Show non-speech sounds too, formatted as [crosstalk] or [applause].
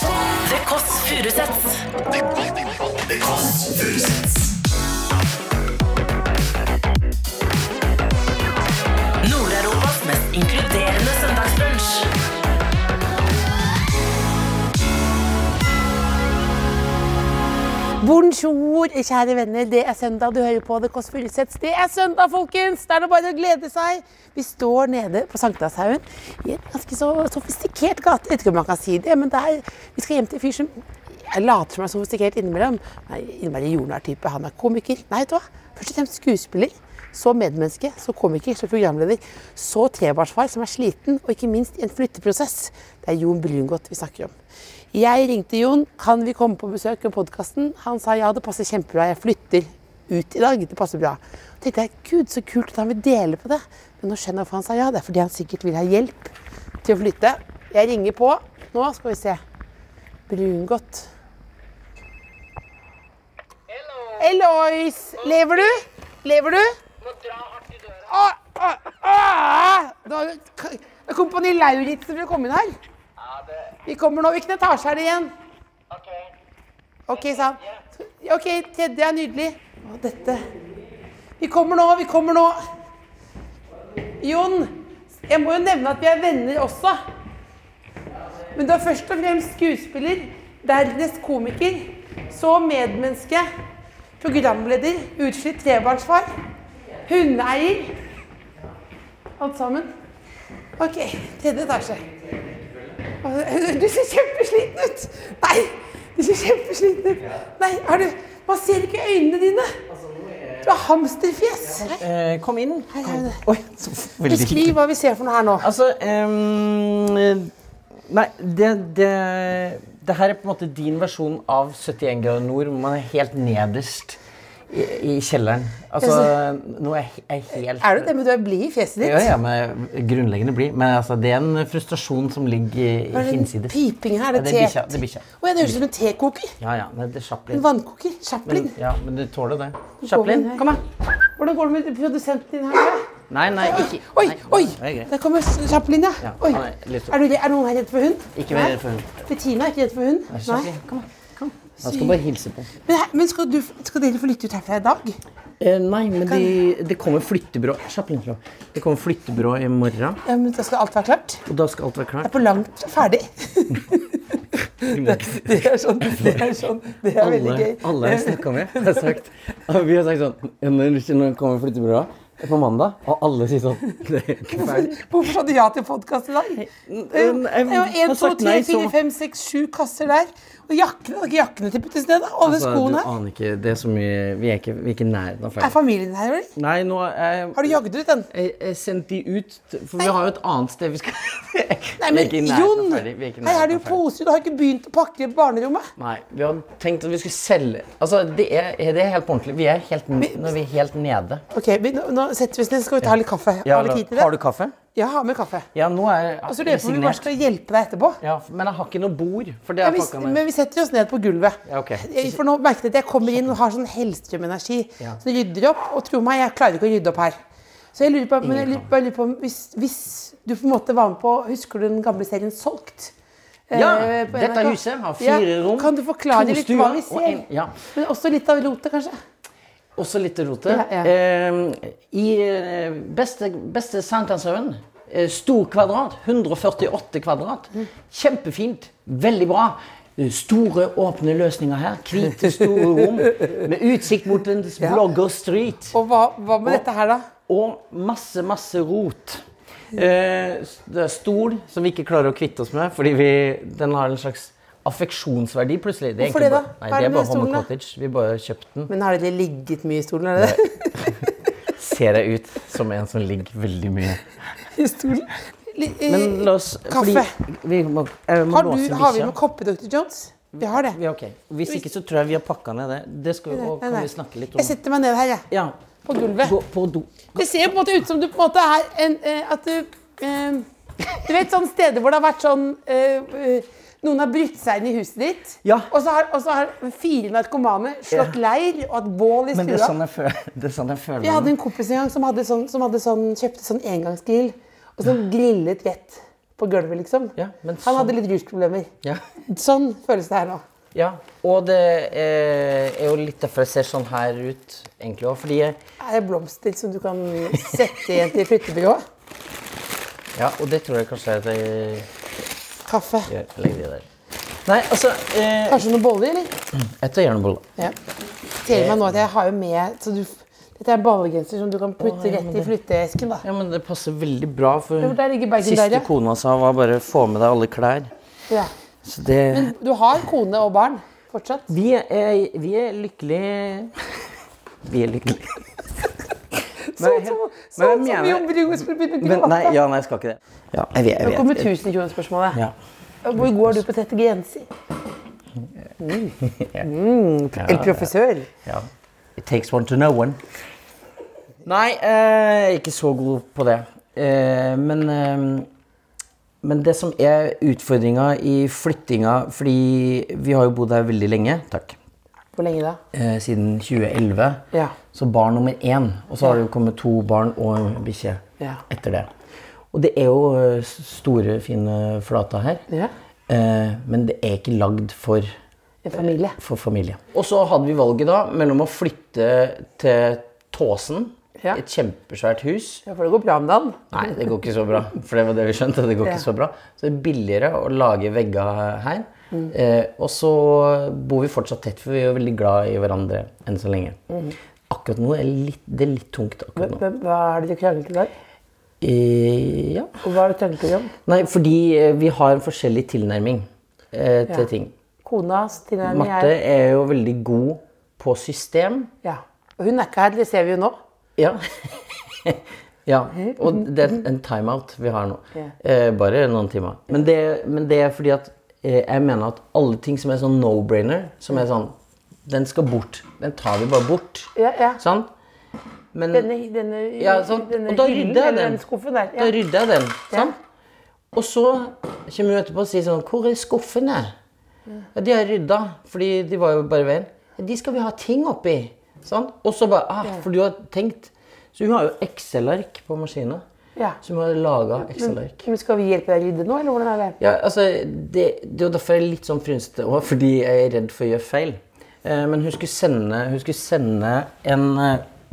The Kåss Furuseths. Nord-Europas mest inkluderende søndagsbrunsch. Bonjour, kjære venner. Det er søndag. Du hører på The Kåss Furuseths. Det er søndag, folkens! Det er nå bare å glede seg. Vi står nede på Sankthanshaugen i en ganske så sofistikert gate. Jeg vet ikke om man kan si det, men det er, vi skal hjem til en fyr som jeg later som er sofistikert innimellom. Nei, innimellom jordnær type. Han er komiker. Nei, vet du hva? Først og fremst skuespiller. Så medmenneske, så komiker, så programleder, så trebarnsfar som er sliten, og ikke minst i en flytteprosess. Det er Jon Brungot vi snakker om. Jeg ringte Jon. Kan vi komme på besøk i podkasten? Han sa ja, det passer kjempebra. Jeg flytter ut i dag. Det passer bra. Da tenkte jeg gud, så kult at han vil dele på det. Men nå skjønner jeg hvorfor han sa ja. Det er fordi han sikkert vil ha hjelp til å flytte. Jeg ringer på. Nå skal vi se. Brungot. Elois! Lever du? Lever du? Åh, åh, åh! Da, K- kompani Lauritzen vil komme inn her. Vi kommer nå. Hvilken etasje er det igjen? OK, sa han. OK, tredje er nydelig. Å, dette Vi kommer nå, vi kommer nå. Jon, jeg må jo nevne at vi er venner også. Men du er først og fremst skuespiller, dernest komiker, så medmenneske, programleder, utslitt trebarnsfar, hundeeier. Alt sammen. OK, tredje etasje. Du ser kjempesliten ut! Nei, du ser kjempesliten ut. Nei, har du Man ser ikke øynene dine. Du har hamsterfjes. Eh, kom inn. Hei, hei, hei. Oi, så veldig Beskriv hva vi ser for noe her nå. Altså ehm, Nei, det, det Det her er på en måte din versjon av 71 grader nord, hvor man er helt nederst i, i kjelleren. Altså, nå er jeg jeg er helt Er du det, men du er blid i fjeset ditt? Ja, ja, men grunnleggende blid. Men altså, det er en frustrasjon som ligger i Hva er det hinsides. piping her? Er Ja, det det er te? bikkja, det er bikkja. Å, ja, det høres ut som en tekoker. Ja, ja, men det er En Chaplin. vannkoker. Men, Chaplin. ja, men du tåler det. Kommer Chaplin, inn her. kom her. Hvordan går det med produsenten din her? da? Nei, nei, ikke Oi, nei, oi! det er greit. Der kommer Chaplin, ja. Ja, Oi. han er litt- Er, du, er noen her redd for hund? Ikke vær redd for henne. Bettina er ikke redd for hund? Nei. Chaplin, kom her. Kom. Jeg skal bare hilse på. Men, her- men skal, du, skal dere få lytte ut herfra i dag? Eh, nei, men de, det kommer flyttebyrå Chaplin, tror jeg. Det kommer flyttebyrå i morgen, Ja, men Da skal alt være klart? og da skal alt være Det er klart. på langt fra ferdig. Det er sånn, det er, sånn, det er veldig Alle, gøy. alle jeg snakka med, har sagt Vi har sagt sånn «Ja, Når, når kommer flyttebyrået på mandag? Og alle sier sånn [laughs] Det er ikke ferdig. Hvorfor sa du ja til podkast i dag? Det er jo- det er jo Han en, har to, sagt tre, nei, så- fire, fem, seks, sju kasser der. Og jakkene, har ikke jakkene til puttes ned. da? Alle Altså, skoene. Du aner ikke. Det er så mye Vi er ikke, vi er ikke i nærheten av Er ferdig. familien her, eller? Nei, nå er Har du jagd ut den? jeg, jeg sendte de ut, for vi har jo et annet sted vi skal [laughs] Vi er ikke Nei, vi men er ikke i nærheten Jon! av ferdig. Vi er ikke i Her er det nærheten jo av ferdig. poser, du har ikke begynt å pakke barnerommet. Nei, vi hadde tenkt at vi skulle selge Altså, det er, det er helt på ordentlig. Vi er helt, når vi er helt nede. Ok, vi, nå, nå setter vi oss ned, så skal vi ta litt kaffe. Ja, Har vi tid til det? har du kaffe? Ja, har med kaffe. Ja, nå er jeg Og så lurer jeg på om vi bare skal hjelpe deg etterpå. Ja, men jeg har ikke noe bord. For det Ja, er vi, pakka ned. men vi setter oss ned på gulvet. Ja, ok. Jeg- For nå merket jeg at jeg kommer inn og har sånn Hellstrøm-energi. Ja. Så jeg rydder opp, og tro meg, jeg klarer ikke å rydde opp her. Så jeg lurer på, men jeg lurer, bare lurer på om hvis, hvis du på en måte var med på Husker du den gamle serien Solgt? Ja, Eh, på dette NRK? huset har fire rom, Kan du to forklare litt hva stuer og vi ser? en- ja. Men også litt av rotet, kanskje? Også litt rote. Ja, ja. Eh, I eh, beste, beste Sankthanshaugen eh, Stor kvadrat. 148 kvadrat. Mm. Kjempefint. Veldig bra. Eh, Store, åpne løsninger her. Hvite, store rom. Med utsikt mot en blogger street. Og hva, hva med dette her, da? og masse, masse rot. Eh, s- det er stol som vi ikke klarer å kvitte oss med, fordi vi, den har en slags affeksjonsverdi plutselig. er egentlig Hvorfor det da? bare- Nei, Hva er det er det med bare Homme stolen da? Cottage. Vi bare kjøpte den. Men har dere ligget mye i stolen? Er det det? Ser jeg ut som en som ligger veldig mye [laughs] I stolen? Li- i- Men la oss Kaffe. fordi Vi må, jeg må har, låse du, har vi bikkja. med kopper, Dr. Jones? Vi har det. Ja, ok. Hvis ikke så tror jeg vi har pakka ned det. Det skal, og, Nei, kan nei. vi snakke litt om. Jeg setter meg ned her, jeg. Ja. På gulvet. Gå på do. Det ser jo på en måte ut som du på en måte er en eh, At du eh, Du vet sånne steder hvor det har vært sånn eh, eh, Noen har brutt seg inn i huset ditt, Ja. og, så har, og så har fire narkomane slått leir og hatt bål i Men det er stua. sånn jeg føler, det er sånn jeg føler Jeg hadde meg. en kompis en gang som, hadde sånn, som hadde sånn, kjøpte sånn engangsgrill og sånn grillet rett på gulvet, liksom. Ja, men Han sånn- hadde litt rusproblemer. Ja. Sånn føles det her nå. ja. Og det eh, er jo litt derfor jeg ser sånn her ut, egentlig òg. Fordi jeg Er det blomster som du kan sette igjen til flyttebyrået? Ja, og det tror jeg kanskje at jeg Kaffe. gjør. Legg det der. Nei, altså eh, Kanskje noen boller, eller? Jeg tar gjerne boller. Ja. Ser meg nå at jeg har jo med så du, Dette er ballegenser som du kan putte Å, ja, men rett i det- flytteesken, da. Ja, men det passer veldig bra, for Jo, der ligger bagen siste der, ja. kona sa var bare 'få med deg alle klær'. Ja. Så det Du har kone og barn fortsatt? vi, er, vi er lykkelige [laughs] Vi er [laughs] lykkelige. Sånn som, sånn som vi om mener- Brugo skulle begynne å men, gråte. nei, ja, nei, jeg skal ikke det. Ja, jeg vet, jeg Nå vet. kommer 1000 kroner-spørsmålet. Ja. Hvor går du på tette grenser? [laughs] Mm. Mm. El professør. ja. It takes one to know one. Nei, eh, ikke så god på det. Eh, men eh, Men det som er utfordringa i flyttinga Fordi vi har jo bodd her veldig lenge. Takk. Hvor lenge da? eh, siden 2011. Ja. Så barn nummer én. Og så har det jo kommet to barn og en bikkje Ja. etter det. Og det er jo eh, s- store, fine flater her. Ja. Eh, men det er ikke lagd for, En familie. for familie. Og så hadde vi valget da mellom å flytte til Tåsen. Ja. Et kjempesvært hus. Ja, for det går bra om dagen. Nei, det går ikke så bra. For det var det vi skjønte. Det går Ja. ikke så bra. Så det er billigere å lage vegger her. Mm. Eh, og så bor vi fortsatt tett, for vi er jo veldig glad i hverandre enn så lenge. Mm. Akkurat nå er det litt, det er litt tungt. akkurat nå. Hvem- Hva er det du krangler til i dag? Eh, ja. Og hva er det du krangler til om? Nei, fordi eh, vi har en forskjellig tilnærming eh, til Ja. ting. Konas tilnærming Marte er er jo veldig god på system. ja. Og Hun er ikke her, det ser vi jo nå. [laughs] Ja. ja. Og det er en timeout vi har nå. Ja. Eh, bare noen timer. Men det, men det er fordi at eh, jeg mener at alle ting som er sånn no-brainer, som er sånn Den skal bort. Den tar vi bare bort. Ja, ja. Sant? Men Denne, denne, Ja, sant. denne Og da hyllen, rydder jeg eller den. den skuffen der. da Ja. rydder jeg sånn. den. Sant? Og så kommer hun etterpå og sier sånn Hvor er skuffene? Ja, de har rydda, fordi de var jo bare i veien. «Ja, De skal vi ha ting oppi. Sant? Og så bare ah, For du har tenkt. Så hun har jo Excel-ark på maskina. Ja. Som har laga Excel-ark. Men skal vi hjelpe deg å rydde nå, eller hvordan er det? Ja, altså, det, det er jo derfor jeg er litt sånn frynsete òg, fordi jeg er redd for å gjøre feil. Eh, men hun skulle sende, hun skulle sende en, eh,